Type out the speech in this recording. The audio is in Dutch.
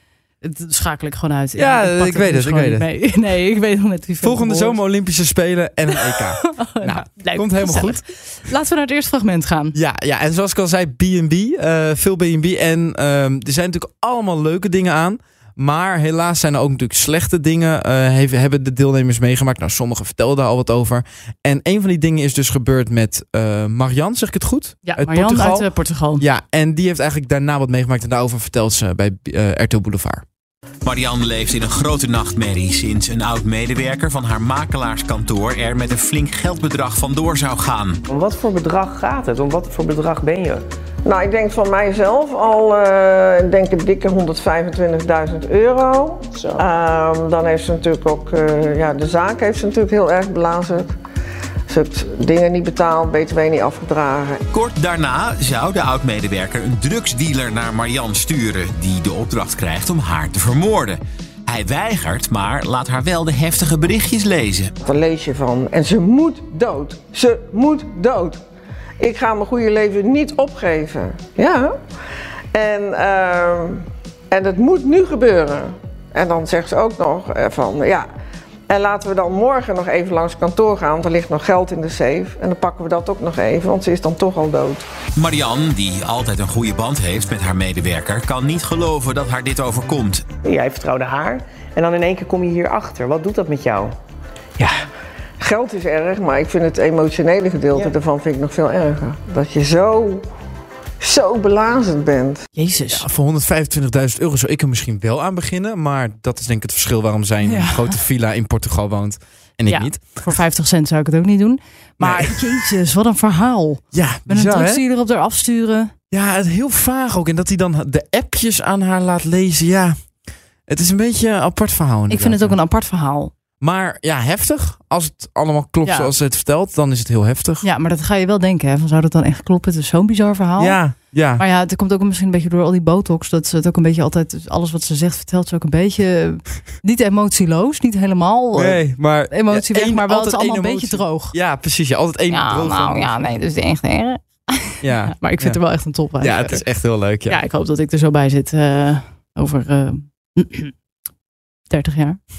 het schakel ik gewoon uit. Ja, pak ik het weet dus het, ik gewoon weet niet mee. Nee, ik weet nog net wie veel Volgende gehoord. zomer Olympische Spelen en een EK. Oh, Nou, leuk. komt helemaal Gezellig. Laten we naar het eerste fragment gaan. ja, ja, en zoals ik al zei, B&B, eh, veel B&B. En ehm, er zijn natuurlijk allemaal leuke dingen aan. Maar helaas zijn er ook natuurlijk slechte dingen. eh, heeft- hebben de deelnemers meegemaakt. Nou, sommigen vertelden al wat over. En een van die dingen is dus gebeurd met eh Marianne, zeg ik het goed? Ja, Uit Marianne Portugal. uit eh, Portugal. Ja, en die heeft eigenlijk daarna wat meegemaakt. En daarover vertelt ze bij eh, RTL Boulevard. Marianne leeft in een grote nachtmerrie sinds een oud medewerker van haar makelaarskantoor er met een flink geldbedrag vandoor zou gaan. Om wat voor bedrag gaat het? Om wat voor bedrag ben je? Nou, ik denk van mijzelf al, eh, ik denk ik, dikke 125.000 euro. Zo. Ehm, dan heeft ze natuurlijk ook, eh, ja, de zaak heeft ze natuurlijk heel erg belazerd. Ze heeft dingen niet betaald, btw niet afgedragen. Kort daarna zou de oud-medewerker een drugsdealer naar Marianne sturen, die de opdracht krijgt om haar te vermoorden. Hij weigert, maar laat haar wel de heftige berichtjes lezen. Dan lees je van, en ze moet dood. Ze moet dood. Ik ga mijn goede leven niet opgeven. Ja. En, ehm, en het moet nu gebeuren. En dan zegt ze ook nog eh, van, ja. En laten we dan morgen nog even langs kantoor gaan, want er ligt nog geld in de safe. En dan pakken we dat ook nog even, want ze is dan toch al dood. Marianne, die altijd een goede band heeft met haar medewerker, kan niet geloven dat haar dit overkomt. Jij vertrouwde haar en dan in één keer kom je hierachter. Wat doet dat met jou? Ja. Geld is erg, maar ik vind het emotionele gedeelte Ja. daarvan vind ik nog veel erger. Dat je zo, zo belazend bent. Jezus. Ja, voor 125.000 euro zou ik er misschien wel aan beginnen. Maar dat is denk ik het verschil waarom zij in Ja. een grote villa in Portugal woont en ik Ja. niet. Voor 50 cent zou ik het ook niet doen. Maar jezus, wat een verhaal. Ja, Met een bizar, hè? drugsdealer op haar afsturen. Ja, het heel vaag ook. En dat hij dan de appjes aan haar laat lezen. Ja, het is een beetje een apart verhaal. Ik vind het ook inderdaad. een apart verhaal. Maar ja, heftig. Als het allemaal klopt Ja. zoals ze het vertelt, dan is het heel heftig. Ja, maar dat ga je wel denken. Hè? Van, zou dat dan echt kloppen? Het is zo'n bizar verhaal. ja. ja. Maar ja, het komt ook misschien een beetje door al die botox. Dat ze het ook een beetje altijd, alles wat ze zegt, vertelt ze ook een beetje eh, niet emotieloos. Niet helemaal eh, nee, maar... emotie Ja, weg, één- maar wel het altijd is allemaal een één beetje emotie. droog. Ja, precies. Ja, altijd één droog van- nee, dus echt erg. Ja. Maar ik vind ja. het wel echt een top. Ja, het is echt heel leuk. Ja. ja. ik hoop dat ik er zo bij zit eh, over eh, 30 jaar.